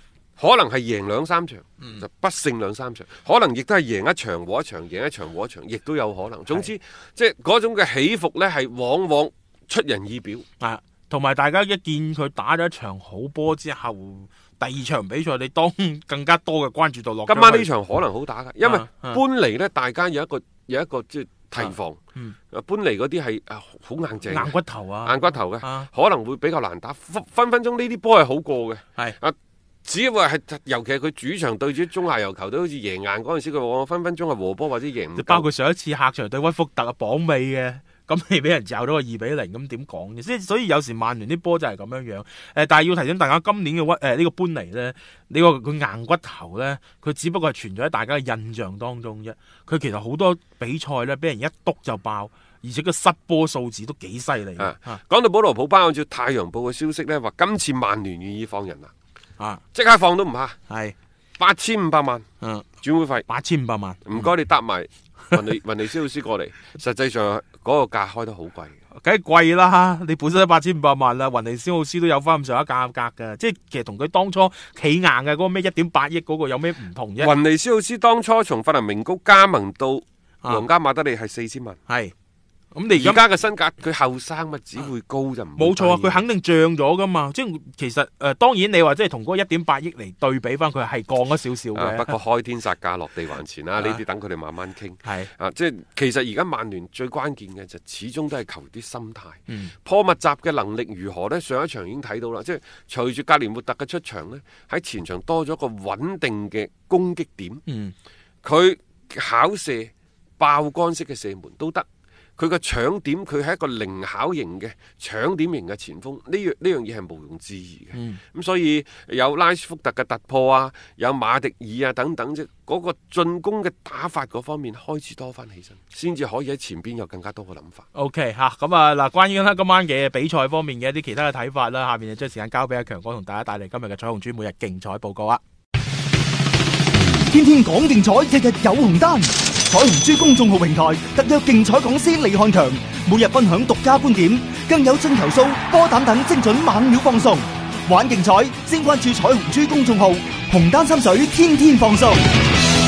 可能係贏兩三場，嗯就不勝兩三場，可能亦都係贏一場和一場，贏一場和一場，亦都有可能。總之，即係嗰種嘅起伏呢，係往往出人意表。啊，同埋大家一見佢打咗一場好波之後，第二場比賽你當更加多嘅關注度落咗去。今晚呢場可能好打㗎，因為哦啊搬啊嚟呢，大家有一個有一個即係提防。嗯搬嚟嗰啲係啊好硬淨嘅。硬骨頭啊，硬骨頭嘅，啊可能會比較難打，分分分鐘呢啲波係好過嘅。係啊，只會係尤其係佢主場對住啲中下游球隊，好似贏硬嗰陣時，佢往往分分鐘係和波或者贏唔夠。包括上一次客場對屈福特啊榜尾嘅，咁你俾人罩咗個二比零，咁點講啫？即係所以有時曼聯啲波就係咁樣樣。誒、但係要提醒大家，今年嘅屈誒呢個搬嚟咧，呢、個佢硬骨頭咧，佢只不過係存在喺大家嘅印象當中啫。佢其實好多比賽咧，俾人一篤就爆，而且個失波數字都幾犀利嘅啊啊講到保羅普巴，按照《太陽報》嘅消息呢，話今次曼聯願意放人啦，啊，即刻放都唔怕，係八千五百萬嗯轉會費，八千五百萬，唔該你搭 埋雲尼雲尼斯老師過嚟。實際上嗰個價開得好貴嘅。梗係貴啦！你本身八千五百萬啦，雲尼斯奧斯都有翻咁上下價格嘅，即係其實同佢當初企硬嘅嗰個咩一點八億嗰個有咩唔同啫？雲尼斯老師當初從法蘭明高加盟到啊皇家馬德里係四千萬。係咁而你而家家嘅身價，佢後生咪只會高就唔會冇錯啊，低佢肯定漲咗噶嘛。即係其實誒、呃，當然你話即係同嗰一點八億嚟對比翻，佢係降咗少少啊嘅。不過開天殺價，落地還錢啦，啊呢啲等佢哋慢慢傾。係啊，即係其實而家曼聯最關鍵嘅就始終都係求啲心態。嗯破密集嘅能力如何呢？上一場已經睇到啦，即係隨住格連活特嘅出場呢，喺前場多咗個穩定嘅攻擊點，嗯佢考射、爆杆式嘅射門都得。佢嘅搶點，佢係一個靈巧型嘅搶點型嘅前鋒，呢樣呢樣嘢係毋庸置疑嘅。嗯咁所以有拉舒福特嘅突破啊，有馬迪爾啊等等啫，嗰、個進攻嘅打法嗰方面開始多翻起身，先至可以喺前邊有更加多嘅諗法。 ，OK 嚇咁啊嗱，關於啦今晚嘅比賽方面嘅一啲其他嘅睇法啦，下面就將時間交俾阿強哥同大家帶嚟今日嘅彩虹珠每日競賽報告啊！天天講競彩，日日有紅單。彩虹珠公眾號平台特約競彩講師李漢強，每日分享獨家觀點，更有進球數、波膽等精準猛料放送。玩競彩，先關注彩虹珠公眾號，紅單心水，天天放送。